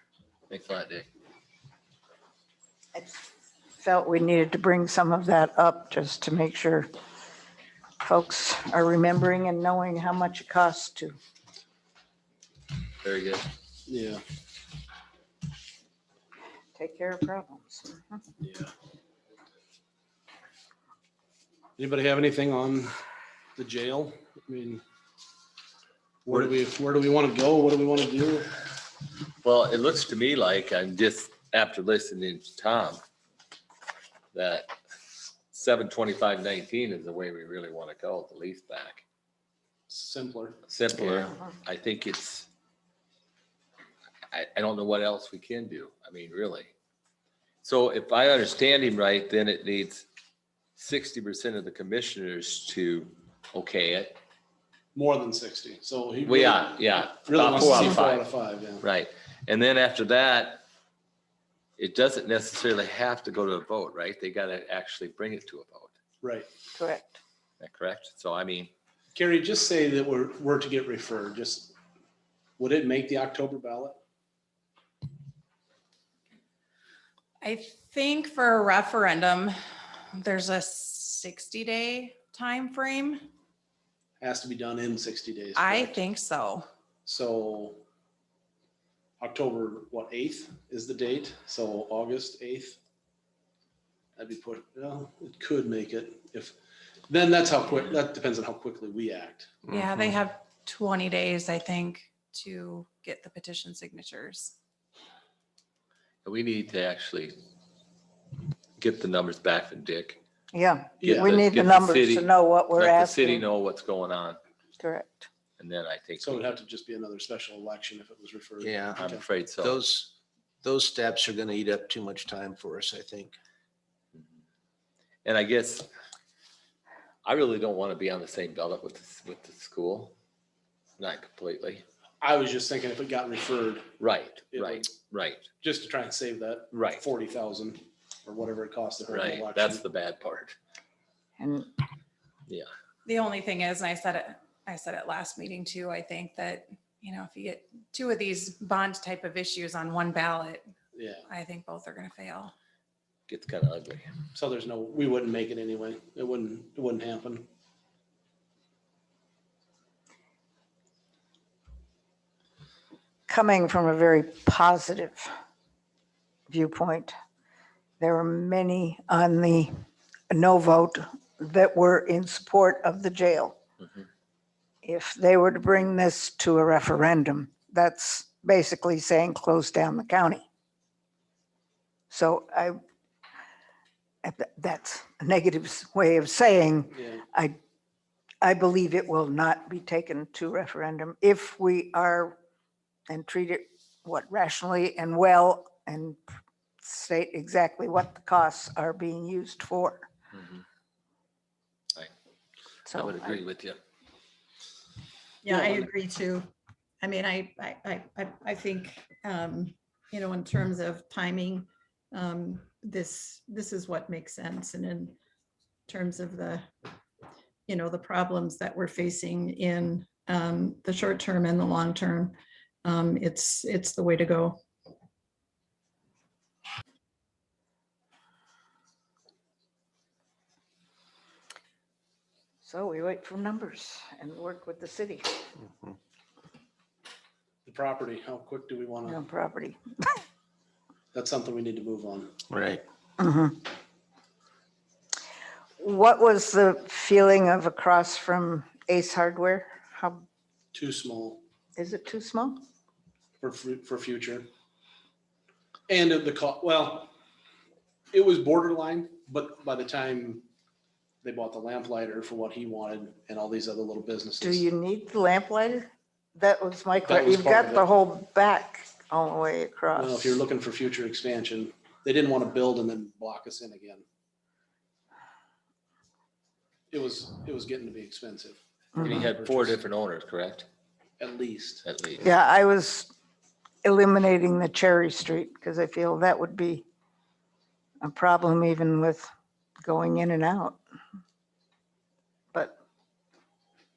Thanks a lot, Dick. I Felt we needed to bring some of that up just to make sure folks are remembering and knowing how much it costs to. Very good. Yeah, take care of problems. Mm-hmm. yeah. Anybody have anything on the jail? I mean, where do we, where do we want to go? What do we want to do? Well, it looks to me like I'm just, after listening to Tom, that seven twenty-five nineteen is the way we really want to go, the lease back. Simpler. Simpler, I think it's, I, I don't know what else we can do. I mean, really. So if I understand him right, then it needs sixty percent of the commissioners to okay it. More than sixty, so he. Well, yeah, yeah. Really about wants four to out see of four five. out of five, yeah. Right. And then after that, it doesn't necessarily have to go to a vote, right? They got to actually bring it to a vote. Right. Correct. Is that correct? So I mean, Carrie, just say that we're, we're to get referred, just, would it make the October ballot? I think for a referendum, there's a sixty day time frame. Has to be done in sixty days. I correct? think so. So October, what, eighth is the date? So August eighth? That'd be put, well, it could make it if, then that's how quick, that depends on how quickly we act. Yeah, they have twenty days, I think, to get the petition signatures. Mm-hmm. we need to actually get the numbers back from Dick. Yeah, Yeah. we the- need the get the numbers city- to know what we're Let the city asking. know what's going on. Correct. And then I think, So it'd have to just be another special election if it was referred. Yeah. I'm Okay. afraid so. Those, those steps are going to eat up too much time for us, I think. And I guess I really don't want to be on the same ballot with, this- with the school. Not completely. I was just thinking if it got referred, Right, It would- right, right, just to try and save that right, forty thousand or whatever it cost to hold an right. election. That's the bad part. And The only thing is, and I said it, I said it last meeting too, I think that, you know, if you get two of these bond type of issues on one ballot, Yeah, I think both are gonna fail. Gets kind of ugly. so there's no, we wouldn't make it anyway. It wouldn't, it wouldn't happen. coming from a very positive viewpoint, there were many on the no vote that were in support of the jail. Mhm. If they were to bring this to a referendum, that's basically saying close down the county. So I, that's a negative way of saying Yeah. I believe it will not be taken to referendum if we are and treat it, what, rationally and well and state exactly what the costs are being used for. Mm-hmm. Mhm. I So would Oh, I- agree with you. Yeah, I Yeah. agree too. I mean, I, I, I, I, I think, um, you know, in terms of timing, um, this, this is what makes sense. And in terms of the, you know, the problems that we're facing in, um, the short term and the long term, um, it's, it's the way to go. so we wait for numbers and work with the city The property, how quick do we want to, on property. that's something we need to move on. Right. Mhm. What was the feeling of across from Ace Hardware? How, Too small is it too small? for, fu- for future. And of the cost, well, it was borderline, but by the time they bought the lamplighter for what he wanted and all these other little businesses. Do you need the lamplighter? That was my That question. was You've part got of the it. whole back all the way Well, across. if you're looking for future expansion, they didn't want to build and then block us in again. It was, it was getting to be expensive, And he Mhm. had four different owners, correct? at least. At least. Yeah, I was eliminating the Cherry Street because I feel that would be a problem even with going in and out. But